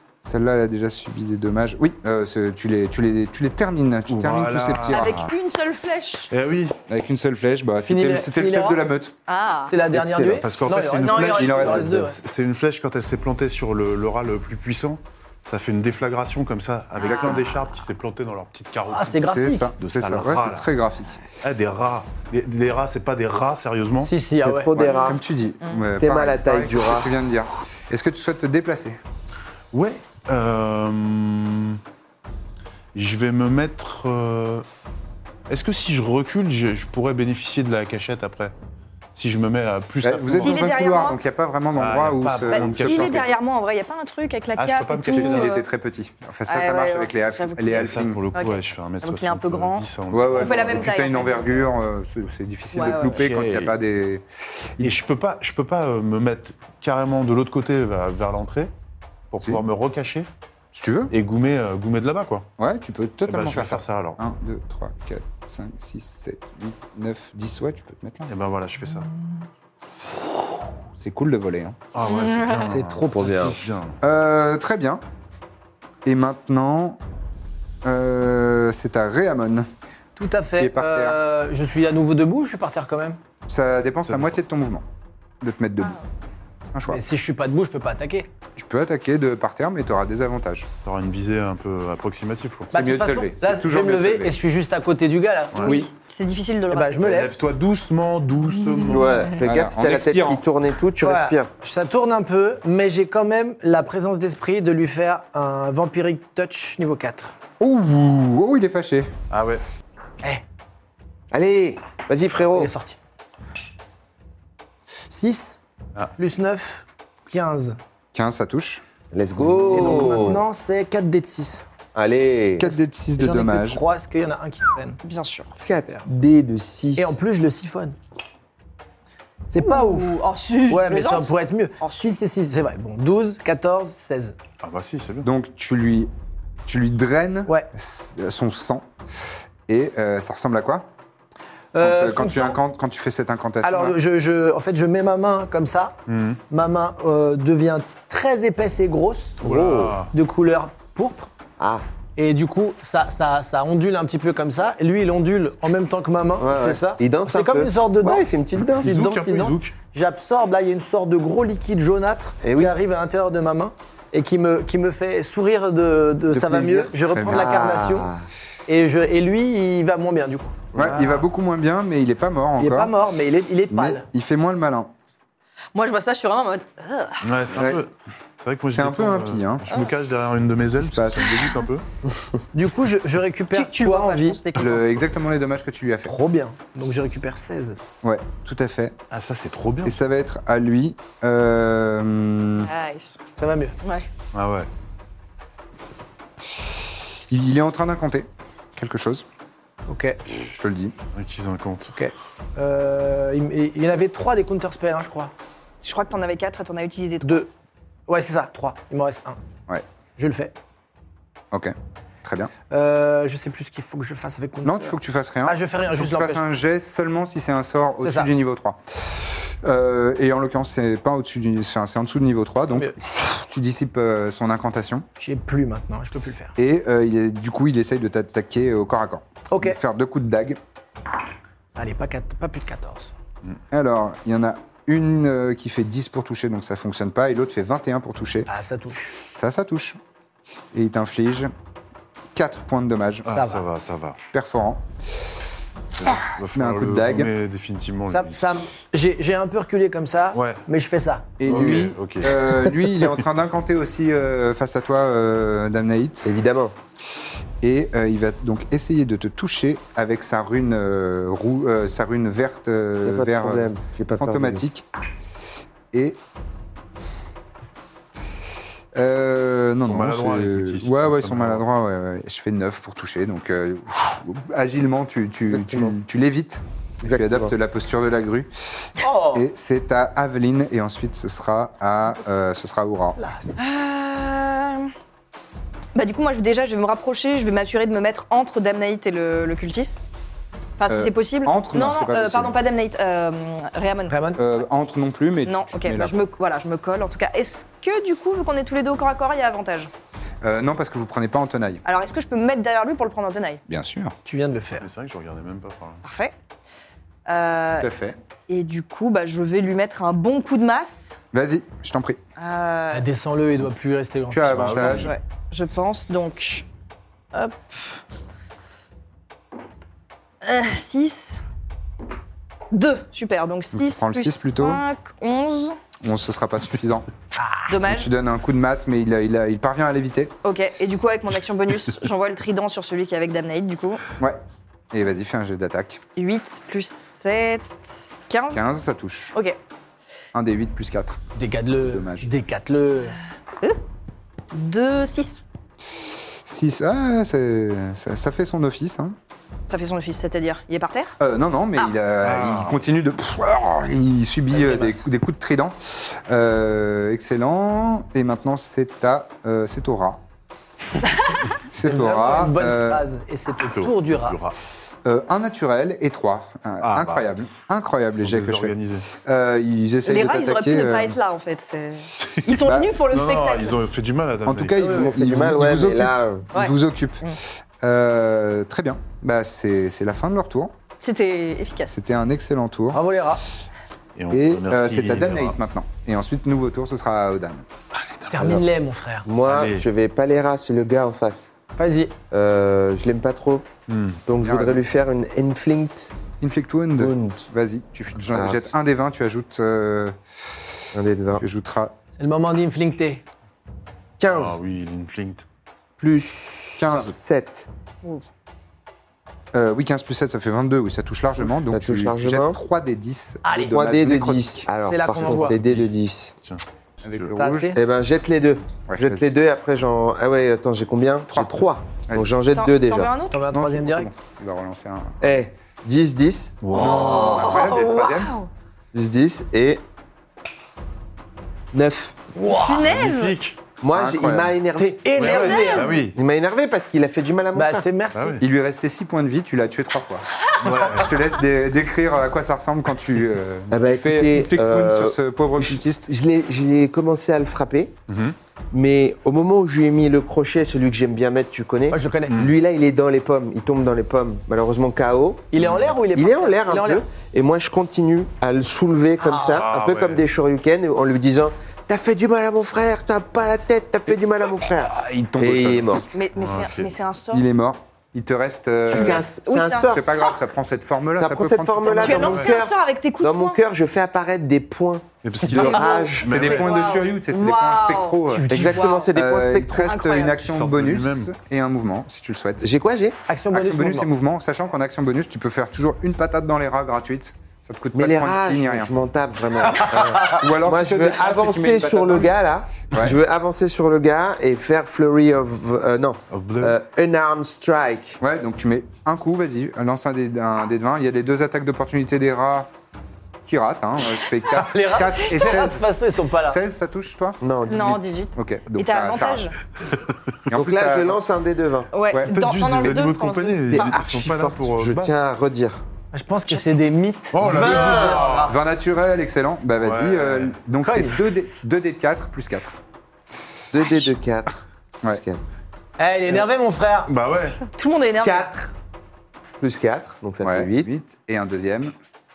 Celle-là, elle a déjà subi des dommages. Oui, euh, c'est- tu, les, tu, les, tu les termines. Tu termines Voilà. tous ces petits rats. Avec une seule flèche. Eh oui, Avec une seule flèche, bah, Fini c'était le- les- c'était le fini les chef de rats la meute. Ah. C'est la dernière Excellent, nuée. parce qu'en Non, fait, il c'est reste- une non, il flèche- reste- il en il en reste reste deux. ouais. c'est une flèche quand elle s'est plantée sur le, le rat le plus puissant. Ça fait une déflagration comme ça, avec plein d'écharpes qui s'est planté dans leur petite carotte. Ah, c'est C'est graphique. ça. De C'est ça. sale Ouais, rat, c'est là. très graphique. Ah, des rats. Les, les rats, c'est pas des rats, sérieusement Si, si, ah C'est ouais. trop des Ouais, rats. Comme tu dis. Mm. Ouais, T'es pareil, mal à taille pareil du que ce que rat. Tu viens de dire. Est-ce que tu souhaites te déplacer Ouais. euh, je vais me mettre. euh, Est-ce que si je recule, je, je pourrais bénéficier de la cachette après Si je me mets à plus. Ouais, à Eh, Vous êtes fond. S'il est dans un derrière couloir, moi. donc il n'y a pas vraiment Ah, d'endroit y a où pas se. vraiment Bah, de où se S'il est planter. derrière moi, en vrai, il n'y a pas un truc avec la Ah, je cape peux pas et me tout, cacher, Parce qu'il euh, était très petit. Enfin, ça, Ouais, ça ouais, marche ouais, avec les, half- j'avoue que- les Et ça, halflings. pour le coup, Ok. ouais, je fais 1m60. Donc, il est un peu euh, grand. 10, hein. Ouais, ouais. On fait la non, même et puis taille, t'as une en fait. envergure, euh, c'est c'est difficile Ouais, de ouais. plouper quand il n'y a Ok. pas des. Et je peux pas, je peux pas euh, me mettre carrément de l'autre côté vers, vers l'entrée pour Si. pouvoir me recacher. Si tu veux. et goumer, euh, goumer de là-bas, quoi. Ouais, tu peux Eh ben, totalement Hein. je vais faire ça. faire ça alors. 1, 2, 3, 4, 5, 6, 7, 8, 9, 10. Ouais, tu peux te mettre là. Et ben voilà, je fais ça. C'est cool de voler. hein. Ah ouais, c'est bien. C'est trop pour bien. C'est bien. Euh, très bien. Et maintenant, euh, c'est à Réamon. Tout à Il fait. est par Euh, je suis à nouveau debout, ou je suis par terre quand même. Ça dépense Ça la dépend. moitié de ton mouvement de te mettre debout. Ah. Un choix. Et si je suis pas debout, je peux pas attaquer. Tu peux attaquer de par terre, mais tu auras des avantages. T'auras une visée un peu approximative, quoi. C'est Bah, de mieux toute de se façon, lever. Là, C'est je toujours vais me mieux de se lever lever. et je suis juste à côté du gars là. Oui, c'est difficile de le Eh ben, je me lève. Lève-toi doucement, doucement. Fais Voilà, gaffe si en t'as la tête expirant. qui tourne et tout, tu Voilà. respires. Ça tourne un peu, mais j'ai quand même la présence d'esprit de lui faire un vampiric touch niveau 4. Ouh, oh, il est fâché. Ah ouais. Allez, vas-y frérot. Il est sorti. 6 Ah. plus 9, 15. 15, ça touche. Let's go. Et donc maintenant, c'est 4 d de 6. Allez. 4 d 6 de J'en ai que dommages. 3, est-ce qu'il y en a un qui traîne Bien sûr. 4 D de 6. Et en plus, je le siphonne. C'est pas ouf. Ou- oh, si, je Ouais, mais ça plaisante. pourrait être mieux. 6 et 6, c'est vrai. Bon, 12, 14, 16. Ah bah si, c'est bien. Donc tu lui, tu lui draines Ouais. s- son sang. Et euh, ça ressemble à quoi quand, Euh, euh, quand son tu sang- incantes- quand tu fais cette incantation Alors, je, je- en fait, je mets ma main comme ça. Ma main euh, devient très épaisse et grosse, Oula. de couleur pourpre. Ah, Et du coup, ça, ça, ça ondule un petit peu comme ça. Et Lui, il ondule en même temps que ma main. ouais, il fait ouais. ça. Il danse C'est un comme peu. une sorte de danse. Ouais, il fait une petite danse. Il Il danse, zouk un peu, il il danse. zouk. J'absorbe, là, il y a une sorte de gros liquide jaunâtre Eh oui. qui arrive à l'intérieur de ma main et qui me, qui me fait sourire de, de plaisir. ça va mieux. Je Très reprends bien. la carnation. Ah. Et, je, et lui, il va moins bien du coup. Ouais, il va beaucoup moins bien, mais il est pas mort encore. Il est pas mort, mais il est, il est mais pâle. il fait moins le malin. Moi, je vois ça sur un en mode. euh, Ouais, c'est Ouais. un peu. C'est vrai que moi, je C'est un peu détourne, impie, euh, hein. Je me cache derrière une de mes ailes, parce que ça me dégoûte un peu. Du coup, je, je tu, récupère tu quoi vois en pas, je vie pense, tes Le- exactement les dommages que tu lui as fait. Trop bien. Donc je récupère 16. Ouais, tout à fait. Ah ça, c'est trop bien. Et ça va être à lui. Euh, copains. Nice. Ça va mieux. Ouais. Ah ouais. il est en train d'incanter quelque chose, Ok. je te le dis. Ah, Qu'ils en comptent. Ok. Euh, il, il y en avait 3 des counter spells, hein, je crois. Je crois que t'en avais quatre et t'en as utilisé trois. 2. Ouais, c'est ça, 3. Il m'en reste un. Ouais. Je le fais. Ok, très bien. Euh, je sais plus ce qu'il faut que je fasse avec mon. Non, il faut que tu fasses rien. Ah, je fais rien, Faut que juste tu fasses l'empêche. un jet seulement si c'est un sort C'est ça. au-dessus du niveau 3. Euh, et en l'occurrence, c'est pas au-dessus du, c'est c'est en dessous du niveau 3, donc Mieux. tu dissipes euh, son incantation J'ai plus maintenant, je peux plus le faire. et euh, il est- du coup, il essaye de t'attaquer euh, au corps à corps. Ok. Il va Faire deux coups de dague. Allez, pas, quatre- pas plus de 14. Alors, il y en a une euh, qui fait 10 pour toucher, donc ça fonctionne pas, et l'autre fait 21 pour toucher. Ah, ça touche. Ça, ça touche. Et il t'inflige 4 points de dommage, Ah, Ça ça, va. va, ça va. perforant. Ah. Il va Mais un falloir coup de le dague. gommer définitivement. Ça, lui. ça me- j'ai j'ai un peu reculé comme ça, Ouais. mais je fais ça. Et Ok, lui, ok. euh, lui, il est en train d'incanter aussi euh, face à toi, euh, Damnaït. Évidemment. Et euh, il va donc essayer de te toucher avec sa rune, euh, roux- euh, sa rune verte, Y a euh, pas de vert, problème. J'ai pas peur de lui. fantomatique. Et. Euh, non, Ils sont non, maladroits, c'est- les petits, ils ouais, sont ouais, ils pas sont maladroits. maladroits. ouais, ouais. Je fais 9 pour toucher, donc euh, ouf, agilement, tu, tu, tu, Exactement. tu l'évites. Tu Exactement. adoptes la posture de la grue. Oh. Et c'est à Aveline, et ensuite ce sera à, euh, ce sera à Aura. Euh, Bah, du coup, moi, je, déjà, je vais me rapprocher, je vais m'assurer de me mettre entre Damnaït et le, le cultiste. Enfin, si Euh, c'est possible. entre Non, Non, c'est non, pas euh, possible. pardon, pas Damnaït, euh, Réamon. Raymond Euh, entre non plus, mais. Non, tu- tu ok, te mets bah, là. je, me, voilà, je me colle en tout cas. Est-ce que du coup, vu qu'on est tous les deux au corps à corps, il y a avantage Euh, non, parce que vous prenez pas en tenaille. Alors, est-ce que je peux me mettre derrière lui pour le prendre en tenaille Bien sûr. tu viens de le faire. Mais C'est vrai que je regardais même pas par là. Parfait. Euh, Tout à fait. et du coup, bah, je vais lui mettre un bon coup de masse. Vas-y, je t'en prie. Euh, Ah, Descends-le, il doit plus rester grand. Tu as pense, avantage. Ouais, je pense donc. Hop. 6. 2, Euh, super. Donc Donc, tu 6 prends le plus six plutôt. 5, 11. Bon, ce sera pas suffisant. Dommage. Tu donnes un coup de masse, mais il, a- il, a- il parvient à l'éviter. Ok, et du coup, avec mon action bonus, j'envoie le trident sur celui qui est avec Damnaid, du coup. Ouais. Et vas-y, fais un jet d'attaque. 8 plus 7, 15. 15, ça touche. Ok. Un des 8 plus 4. Décate-le. Dommage. Décate-le. 2, 6. 6, ah, c'est- ça, ça fait son office. hein. Ça fait son office, c'est-à-dire, il est par terre Euh, non, non, mais Ah. il, a- il continue de. Pff, ah, il subit euh, des, coups- des coups de trident. Euh, excellent. Et maintenant, c'est à, euh, c'est au rat. C'est Vraiment Torah. une bonne euh, phrase. Et c'est au tour du rat. euh, un naturel et trois. Un- bah. incroyable. Incroyable les Ils sont jets que je fais. désorganisés. Euh, ils essayent Les de rats, ils auraient pu t'attaquer. ne euh, pas être là, en fait. c'est- Ils sont Bah, venus pour le Non, non, spectacle. ils ont fait du mal à Dame En tout cas, ils vous, On fait ils du vous- mal, ils ouais, vous mais occupent. là, euh, Ils Ouais. vous occupent. Mm. Euh, très bien. Bah, c'est c'est la fin de leur tour. C'était efficace. C'était un excellent tour. Bravo les rats. Ah, on Et remercie euh, c'est à Dan les Naït rats. maintenant. Et ensuite, nouveau tour, ce sera à Odan. Termine-les, mon frère. moi, Allez. je vais pas les rats, c'est le gars en face. Vas-y. Euh, je l'aime pas trop, Hmm. donc je Ah, voudrais ouais. lui faire une inflict Inflict Wound. wound. Vas-y, tu f- j'en- Ah, jettes c'est- un des 20, tu ajoutes. euh, Un dé de 20. tu ajouteras C'est le moment d'inflincter. 15 Ah oui, l'inflict. plus 15. 7. euh, oui, 15 plus 7, ça fait 22. Oui, ça touche largement. Donc, Ça touche tu largement. jettes 3 des 10. Allez. 3 dés de dommages 10. Alors, C'est là par qu'on contre, envoie. les dés de 10. Avec le T'as rouge. assez Eh ben, jette les deux. Ouais, jette vas-y. les deux et après j'en. Ah ouais, attends, j'ai combien Trois. J'ai 3. Vas-y. Donc j'en jette T'en t'en 2 veux déjà. un autre T'en veux un Non, troisième c'est bon, direct c'est bon. Il va relancer un. Eh, 10, 10. Incroyable, le troisième. 10, 10 et 9. Punaise Magnifique. Moi, j'ai- il m'a Ah, Incroyable. énervé. T'es énervé. Ah oui. Il m'a énervé parce qu'il a fait du mal à mon Bah frère. c'est merci. Ah oui. Il lui restait 6 points de vie, tu l'as tué 3 fois. Ouais. Je te laisse dé- décrire à quoi ça ressemble quand tu euh, Ah bah, fais écoutez, Inflict Wound euh, sur ce pauvre cultiste. Je l'ai- J'ai commencé à le frapper, Mhm. mais au moment où je lui ai mis le crochet, celui que j'aime bien mettre, tu connais, Moi Ah, je Mhm. le connais. lui là, il est dans les pommes, il tombe dans les pommes. Malheureusement, KO. Il est en l'air ou il est Il est en l'air Il est en un peu, et moi je continue à le soulever comme ça, Ah un peu ouais. comme des shoryukens, en lui disant T'as fait du mal à mon frère, t'as pas la tête, t'as fait du mal à mon frère. il tombe Et il est mort. Mais, mais Ah, c'est ok. mais c'est un sort. Il est mort. Il te reste. euh, Ah, C'est un, oui, c'est un c'est un- sort. c'est pas grave, ça prend cette forme-là. Ça peut prend cette prendre forme-là, Tu as dans mon lancé un cœur. sort avec tes coups Dans de mon poing. cœur, je fais apparaître des points Mais parce qu'il de Euh, leur- rage. C'est des Ouais. points de Waouh. Suryu, tu sais, c'est des Waouh. points spectraux. euh. Exactement, c'est des points Euh, il te spectraux. reste Incroyable. une action Ils sortent de bonus lui-même. et un mouvement, si tu le souhaites. J'ai quoi, j'ai Action bonus. Action bonus et mouvement. mouvement, sachant qu'en action bonus, tu peux faire toujours une patate dans les rats gratuite. Ça te coûte Mais pas les de points rats, de ki ni je rien. je m'en tape vraiment. Euh, Ou alors Moi, tu te je veux déplaces et tu mets avancer une patate sur le dans- gars là. Ouais. Je veux avancer sur le gars et faire flurry of euh, non, Of blood. Euh, unarmed strike. Ouais, donc tu mets un coup, vas-y, lance un des, un des 20. Il y a les deux attaques d'opportunité des rats qui ratent. Hein. Je fais 4, Les rats- et Les rats, de 16. toute façon ils sont pas là. 16, ça touche, toi Non, 18. Non, 18. Ok, Et donc t'as ça- ça avantage rate. Et en Donc plus, là, t'as- je lance un dé de 20. Ouais, Ouais. Peut-être dans, juste t'en lances des deux, animaux de t'en lances compagnie. deux. Ils T'es ils archi sont pas là forte. pour. euh, je battre. tiens à redire. Je pense que c'est des mythes. Oh là là. 20 naturel, excellent. Bah vas-y. Ouais. euh, donc Cogne. c'est 2 d 4 plus 4. 2 dés de 4. Ouais. Plus 4. Eh, il est énervé mon frère. Bah ouais. Tout le monde est énervé. 4 plus 4, donc ça fait 8. 8. Et un deuxième.